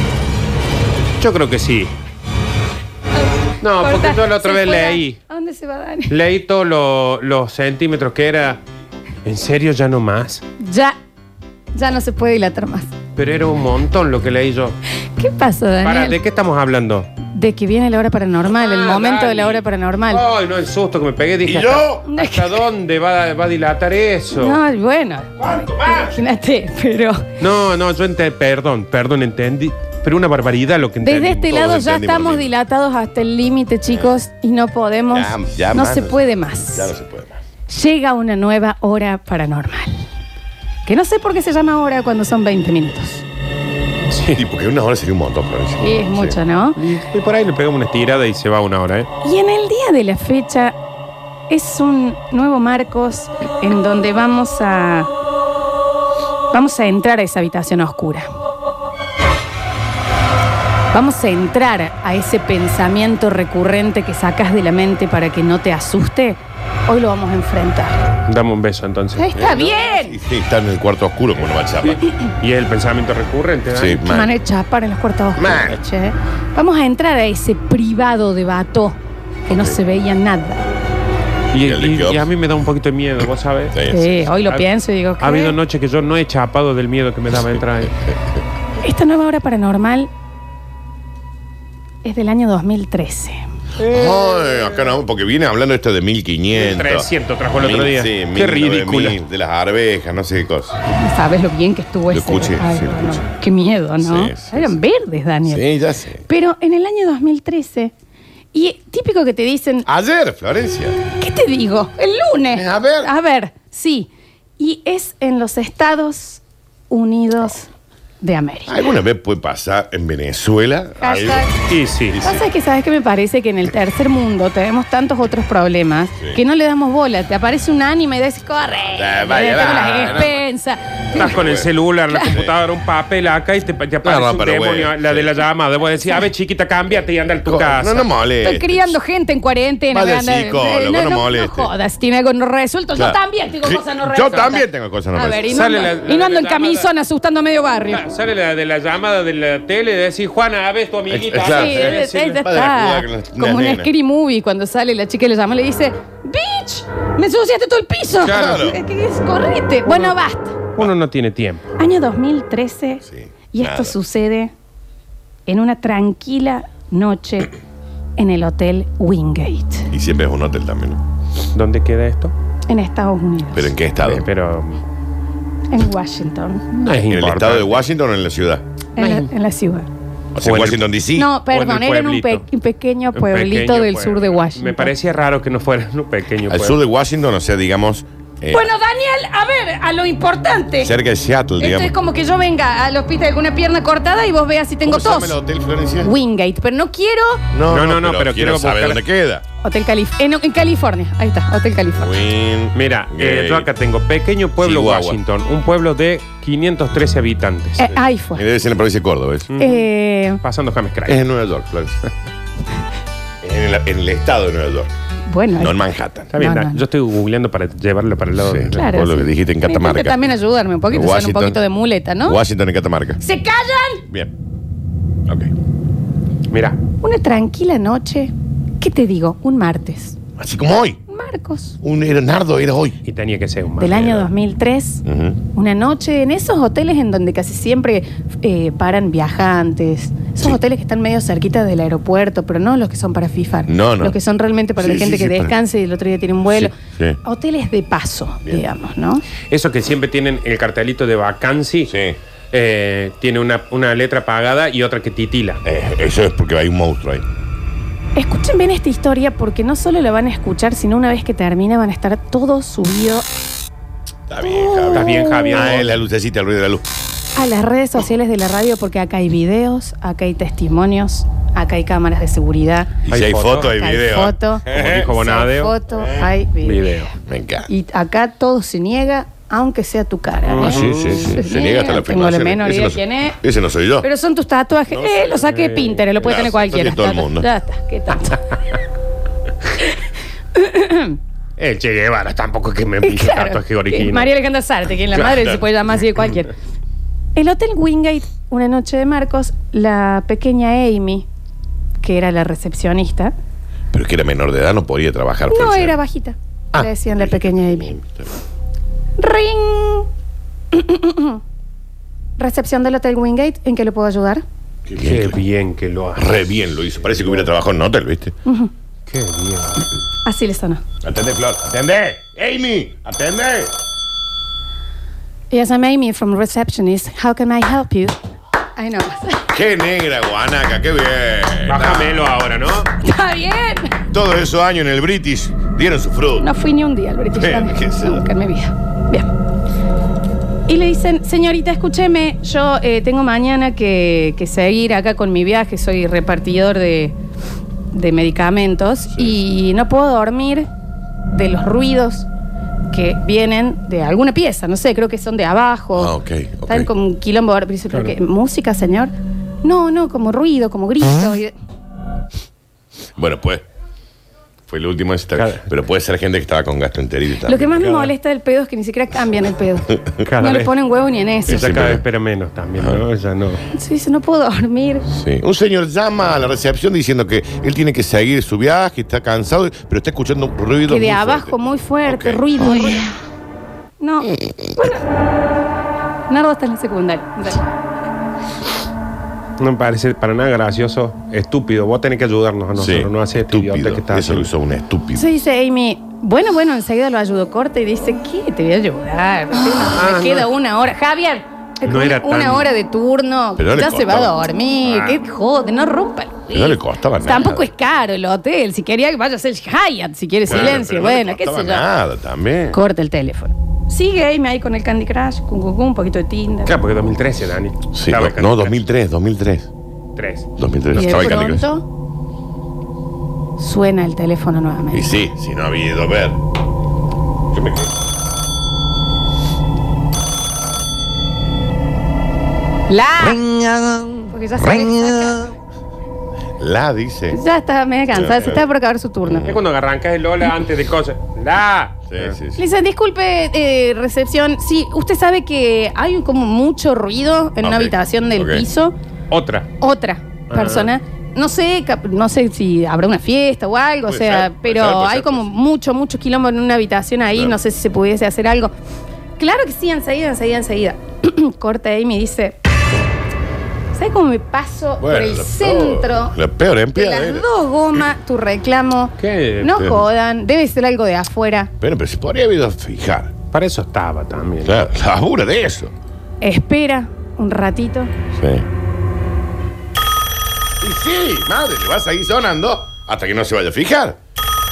Yo creo que sí. No, porque Corta, yo la otra se vez fue Dan- leí. ¿A dónde se va Dani? Leí todos lo- los centímetros que era. En serio, ya no más. Ya, ya no se puede dilatar más. Pero era un montón lo que leí yo. ¿Qué pasa, Daniel? Para, ¿de qué estamos hablando? De que viene la hora paranormal, el Ah, momento de la Dani. Oh, hora paranormal. Ay, no, el susto que me pegué. Dije, ¿Y ¿hasta- yo? ¿hasta, dónde va, va a dilatar eso? No, y bueno, ¿Cuánto más? imagínate, pero No, no, yo entendí, perdón, perdón, entendí. Pero una barbaridad lo que entendí. desde este todos lado ya entendimos estamos bien. dilatados hasta el límite, chicos, y no podemos, Ya- ya no más se no se- puede más. Ya no se puede más. Llega una nueva hora paranormal. Que no sé por qué se llama hora cuando son 20 minutos. este- Y porque una hora sería un montón, Florencia. Y es mucho, ¿no? Y, y por ahí le pegamos una estirada y se va una hora, ¿eh? Y en el día de la fecha es un nuevo Marcos en donde vamos a vamos a entrar a esa habitación oscura. Vamos a entrar a ese pensamiento recurrente que sacas de la mente para que no te asuste. Hoy lo vamos a enfrentar. Dame un beso entonces. Está Sí, bien. sí, está en el cuarto oscuro como una bachapa. Y es el pensamiento recurrente, ¿eh? Sí, Qué manera man. de chapar en los cuartos Man. oscuros, che. Vamos a entrar a ese privado de vato que no Ok. se veía nada. Y, Y el de y- Jobs. y a mí me da un poquito de miedo, ¿vos sabés? Sí, sí. Sí, hoy lo Ha- pienso y digo que. Ha habido noches que yo no he chapado del miedo que me daba entrar ahí. Esta nueva hora paranormal es del año 2013. Ay, acá no, porque viene hablando esto de 1500. 300 trajo el otro Mil- día. Sí, Qué 1900, ridícula. De las arvejas, no sé qué cosa. ¿Sabes lo bien que estuvo Lo ese? escuché, sí, lo bueno, escuché. Qué miedo, ¿no? Sí, sí, Eran sí. verdes, Daniel. Sí, ya sé. Pero en el año 2013, y típico que te dicen, Ayer, Florencia. ¿qué te digo? El lunes. A ver. A ver, sí. Y es en los Estados Unidos de América. ¿Alguna vez puede pasar en Venezuela? algo? Hashtag Y sí. Y sí. Pasa que sabes que me parece que en el tercer mundo tenemos tantos otros problemas Sí. que no le damos bola. Te aparece un ánima y dices, corre, Ya, tengo vaya, las va, no. expensas. Estás con el celular, la Sí. computadora, un papel acá y te, te aparece Ah, un pero demonio, bueno, la de sí. la llamada. Vos decís, a ver, chiquita, cámbiate y anda a tu casa. No, no molestes. Estoy criando gente en cuarentena. Vaya anda- psicólogo, eh, no no, moleste. jodas, tiene algo no resuelto. Claro. Yo también tengo Sí, cosas no yo resueltas. también tengo cosas no A ver, y no, resueltas. ando- Sale la- la- y no ando en la- la- camisón asustando a medio barrio. Ah, Sale la de la llamada de la tele y decís, Juana, a ver tu amiguita. Es- claro, Sí, sí, él- sí, él ya padre está. jugar con las- Como las un nenas. scary movie cuando sale la chica y le llama y le dice, ¡Bitch! ¡Me ensuciaste todo el piso! Claro. ¿Qué- qué es? Correte. Bueno, basta. Uno no tiene tiempo. Año 2013 Sí, y esto nada. sucede en una tranquila noche en el Hotel Wingate, Y siempre es un hotel también. ¿no? ¿Dónde queda esto? en Estados Unidos, ¿Pero en qué estado? Eh, pero en Washington, no es ¿En el estado importante. de Washington o en la ciudad? en la, Ay. en la ciudad. O sea, en O en- Washington DC. No, O en el perdón, era en un, pe- pueblito. un pequeño Un pueblito pequeño del pueblo. sur de Washington. Me parecía raro que no fuera un pequeño Al pueblo. sur de Washington, o sea, digamos. eh, Bueno, Daniel, a ver, a lo importante. cerca de Seattle, Esto digamos. es como que yo venga al hospital con una pierna cortada y vos veas si tengo ¿Cómo se llama tos. el hotel, Florencia? Wingate, pero no quiero No, no, no, pero, quiero, quiero saber buscar- dónde queda. Hotel California. En, en California, ahí está, Hotel California. Win- Mira, eh, Gate. yo acá tengo pequeño pueblo Chihuahua. Washington, un pueblo de 513 habitantes. Eh, ahí Y fue. Debe ser en la provincia de Córdoba, ¿ves? Eh, Pasando James Craig. Es en Nueva York, Florencia. en, el, en el estado de Nueva York, bueno, no en Manhattan. Está bien, No, da- no, no. yo estoy googleando para llevarlo para el lado Sí. de... Claro. Vos lo que dijiste en Catamarca. Intente también ayudarme un poquito, son un Washington. poquito de muleta, ¿no? Washington en Catamarca. ¡Se callan! Bien. Ok. Mira, Una tranquila noche. ¿Qué te digo? Un martes. Así como hoy. Marcos. Un era Nardo, era hoy. y tenía que ser un Del mar. año 2003. Ujú. Una noche en esos hoteles en donde casi siempre eh, paran viajantes. Esos Sí. hoteles que están medio cerquita del aeropuerto, pero no los que son para FIFA. No, no. Los que son realmente para la Sí, gente sí, que sí, para- descanse y el otro día tiene un vuelo. Sí, sí. Hoteles de paso, Bien. digamos, ¿no? Eso que siempre tienen el cartelito de vacancy. Sí. eh, tiene una, una letra apagada y otra que titila. Eh, eso es porque hay un monstruo ahí. Escuchen bien esta historia porque no solo la van a escuchar, sino una vez que termina van a estar todos subidos Está bien, Uh. Javier. Estás bien, Javier. Ah, es la lucecita, el ruido de la luz. a las redes sociales de la radio porque acá hay videos, acá hay testimonios, acá hay cámaras de seguridad, Y Hay si hay foto. foto, hay acá hay video. ¿eh? foto, Como dijo si hay Bonadeo. foto, hay video. Video. Me encanta. Y acá todo se niega, aunque sea tu cara. ¿eh? Ah, sí, sí, sí. Se niega, niega hasta la Tengo la filmación. menor Ese idea no soy- quién es. Ese no soy yo. Pero son tus tatuajes. No eh, sé. lo saqué de Pinterest, lo puede Gracias, tener cualquiera. lo tiene todo el Ya mundo. está, ya está, ¿qué tanto? El Che Guevara tampoco es que me pise Claro, tatuaje que original. María Alejandra Sarte, que en la Claro. madre se puede llamar así de cualquier. El Hotel Wingate, una noche de Marcos, la pequeña Amy, que era la recepcionista, Pero es que era menor de edad, no podía trabajar. no Francia. era bajita. Ah. le decían la pequeña Amy. Ring. Recepción del Hotel Wingate, ¿en qué le puedo ayudar? Qué bien, que lo hace. Re bien lo hizo. Parece que hubiera trabajado en un hotel, ¿viste? Qué bien. Así le sonó. Atende, Flor. Atende. Amy. Atende. Yes, I'm Amy from receptionist. How can I help you? Ay, no. Qué negra, Guanaca. Qué bien. Ah. Bájamelo ahora, ¿no? Está bien. Todos esos años en el British dieron su fruto. No fui ni un día al British Bien, Museum. qué sad. Nunca en mi vida. Bien. Y le dicen, señorita, escúcheme, yo eh, tengo mañana que, que seguir acá con mi viaje, soy repartidor de, de medicamentos y no puedo dormir de los ruidos que vienen de alguna pieza, no sé, creo que son de abajo. Ah, ok, ok. Están como un quilombo. ahora, pero dice, ¿pero qué? ¿Música, señor? No, no, como ruido, como grito. y- Ah, Bueno, pues. Fue el último en estar- Claro. Pero puede ser gente que estaba con gastroenteritis Lo también. que más me cada- molesta del pedo es que ni siquiera cambian el pedo. Cada no le vez. ponen huevo ni en eso. Ella Sí, cada pero- vez espera menos también, ¿no? Ella no. Sí, dice, no puedo dormir. Sí. Un señor llama a la recepción diciendo que él tiene que seguir su viaje, está cansado, pero está escuchando un ruido. Que de muy abajo fuerte. muy fuerte, Ok. ruido, ruido. No. Bueno. Nardo está en la secundaria. Dale. No me parece para nada gracioso. Estúpido. Vos tenés que ayudarnos a nosotros. Sí, No haces este estúpido. idiota que está. Eso lo hizo un estúpido. Entonces dice Amy, bueno, bueno, enseguida lo ayudo corta y dice, ¿qué? Te voy a Ah, ayudar. Me no. queda una hora. Javier, No una, era tan- una hora de turno. Pero no le ya se va a costaba. dormir. Ah. Qué jode, no rompa. el Pero no le costaba nada. Tampoco es caro el hotel. Si quería, vaya a ser Hyatt, si quiere silencio. Bueno, qué sé yo. Nada, también. Corta el teléfono. Sigue Amy ahí con el Candy Crush, con Goku, un poquito de Tinder. Claro, porque 2013, Dani. Sí, Claro, no, que- no, 2003, 2003. 2003. 2003. y de estaba el Candy Crush. pronto suena el teléfono Y nuevamente. sí, si no había ido a ver. Yo me quedé. La, porque ya sabe que saca. La dice. Ya está media cansada, se está por acabar su turno. Mm. Es cuando arrancas el Lola antes de cosas. ¡La! Ah, Sí, sí, Le sí. dice, disculpe, eh, recepción. Sí, usted sabe que hay como mucho ruido en Ok, una habitación del ok. piso. Otra. Otra Ah. persona. No sé, cap- no sé si habrá una fiesta o algo, o Pues Puede sea, ser, puede pero ser, puede hay ser, como puede ser. mucho, mucho quilombo en una habitación ahí, Claro. no sé si se pudiese hacer algo. Claro que sí, enseguida, enseguida, enseguida. Corta ahí y me dice, ¿sabes cómo me paso por el la centro? peor- La peor De empleada. las era. dos gomas, tu reclamo. ¿Qué? No Pero- jodan, debe ser algo de afuera. Bueno, pero si podría haber ido a fijar. Para eso estaba también. Claro, labura de eso. Espera un ratito. Sí. Y sí, madre, le vas a ir sonando hasta que no se vaya a fijar.